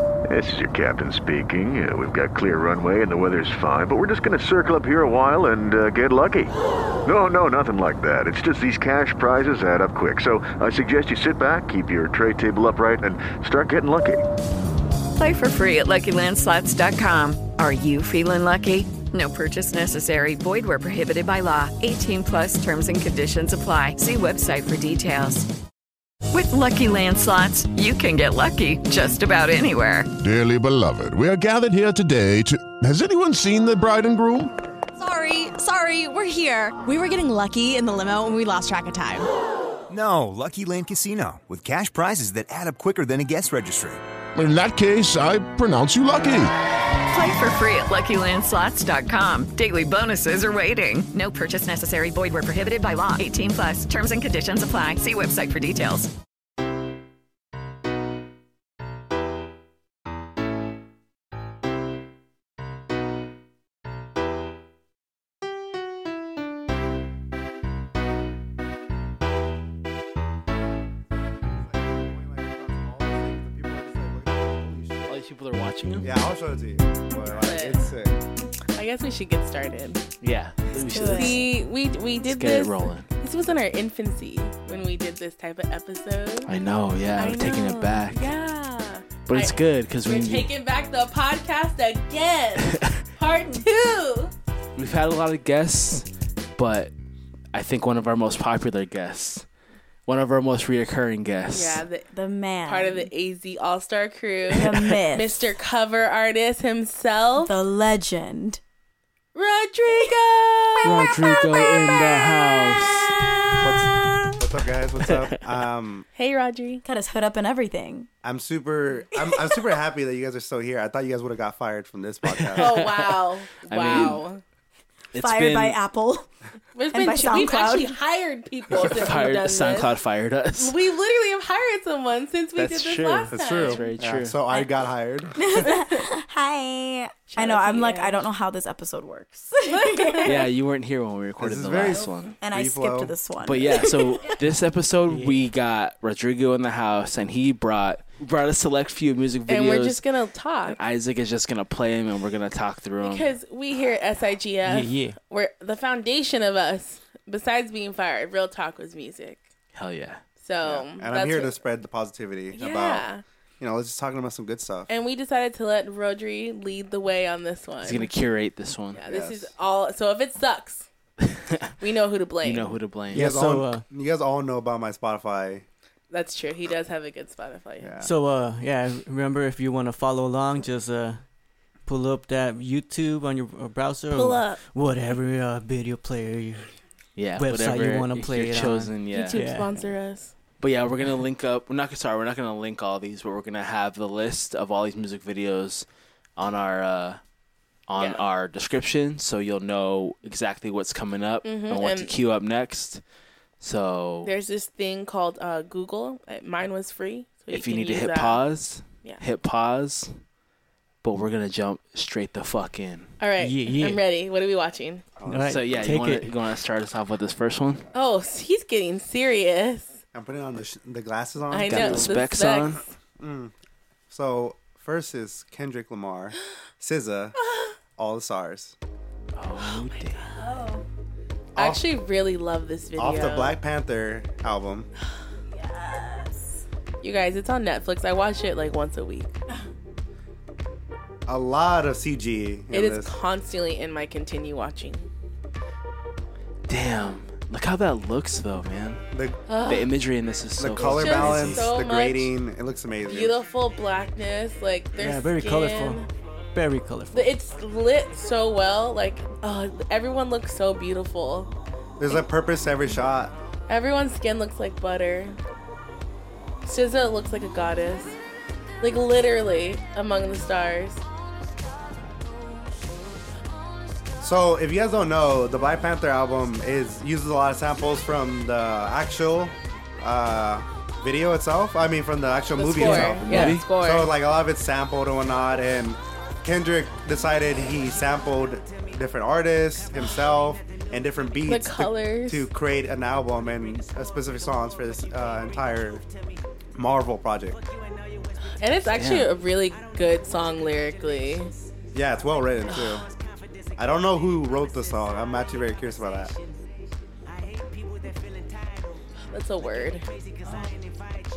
This is your captain speaking. Uh, we've got clear runway and the weather's fine, but we're just going to circle up here a while and uh, get lucky. No, no, nothing like that. It's just these cash prizes add up quick. So I suggest you sit back, keep your tray table upright, and start getting lucky. Play for free at LuckyLandSlots.com. Are you feeling lucky? No purchase necessary. Void where prohibited by law. 18 plus terms and conditions apply. See website for details. With Lucky Land slots, you can get lucky just about anywhere. Dearly beloved, we are gathered here today to. Has anyone seen the bride and groom? Sorry, sorry, we're here. We were getting lucky in the limo and we lost track of time. Oh, No, Lucky Land Casino, with cash prizes that add up quicker than a guest registry. In that case, I pronounce you lucky. Play for free at LuckyLandSlots.com. Daily bonuses are waiting. No purchase necessary. Void where prohibited by law. 18 plus terms and conditions apply. See website for details. All these people are watching him. Yeah, I'll show it to you. But like, it's sick. I guess we should get started. Yeah. We should- See, we we did Let's get this. it rolling. This was in our infancy when we did this type of episode. I know. Yeah, I we're taking know. it back. Yeah. But it's I- good because we We're taking back the podcast again. Part two. we've had a lot of guests, but I think one of our most popular guests, one of our most reoccurring guests. Yeah, the, The man. part of the AZ All Star crew. The myth. Mr. Cover Artist himself, The legend. Rodrigo. Rodrigo in the house. What's, what's up, guys? What's up? Um, Hey, Rodri. Got his hood up and everything. I'm super. I'm, I'm super happy that you guys are still here. I thought you guys would have got fired from this podcast. Oh wow, I mean, wow. It's Fired been by Apple. We've been And by we've SoundCloud. actually hired people since we've fired. done this. SoundCloud fired us. We literally have hired someone since we That's did this true. last That's time. That's very Yeah, true. so I got hired. Hi. I out know. to I'm like, you. I don't know how this episode works. yeah, you weren't here when we recorded is the very- last one. And I Free flow. skipped this one. But yeah, so this episode we got Rodrigo in the house, and he brought brought a select few music videos. and we're just gonna talk Isaac is just gonna play him, and we're gonna talk through him. because we here at SIGF, yeah. we're the foundation of us. Besides being fired, real talk was music. Hell yeah! So And that's I'm here what- to spread the positivity yeah. about, you know, let's just talking about some good stuff. and we decided to let Rodri lead the way on this one. He's gonna curate this one. Yeah, this Yes. is all. So if it sucks, we know who to blame. You know who to blame. you, guys so, all, uh, you guys all know about my Spotify. That's true. He does have a good Spotify. Yeah. So uh yeah, remember if you want to follow along, just uh pull up that YouTube on your uh, browser Pull or up. whatever uh, video player you Yeah, Website whatever you wanna play you're it on. chosen. Yeah. YouTube Yeah. sponsor us. But yeah, we're gonna link up. We're not gonna sorry, we're not gonna link all these, but we're gonna have the list of all these music videos on our uh, on Yeah. our description, so you'll know exactly what's coming up and what to Mm-hmm, and- queue up next. So There's this thing called uh, Google. Uh, Mine was free. So if you can need to use hit that. pause, Yeah. hit pause. But we're gonna jump straight the fuck in. All right, Yeah, yeah. I'm ready. What are we watching? All right, Oh, so yeah, take you wanna it. you wanna start us off with this first one? Oh, s- he's getting serious. I'm putting on the, sh- the glasses on. I got know. the the specs specs. on. So first is Kendrick Lamar, SZA, All the Stars. Oh, damn. I actually really love this video. Off the Black Panther album. You guys, it's on Netflix. I watch it like once a week. A lot of CG. In It is this. constantly in my continue watching. damn. Look how that looks though, man. the the imagery in this is the so color Oh, Just balance, so the much grading. It looks amazing. Beautiful blackness, like their Yeah, very skin. colorful. Very colorful. The- It's lit so well. Like, oh, everyone looks so beautiful. There's a purpose to every shot. Everyone's skin looks like butter. SZA looks like a goddess. Like literally among the stars. So if you guys don't know, the Black Panther album is uses a lot of samples from the actual uh, video itself. I mean, from the actual The movie score. itself. Yeah, the score. So like a lot of it's sampled and whatnot, and Kendrick decided he sampled different artists himself. and different beats to- colors. to, create an album and uh, specific songs for this uh, entire Marvel project. And it's actually Yeah. a really good song lyrically. Yeah, it's well written too. I don't know who wrote the song. I'm actually very curious about that. That's a word.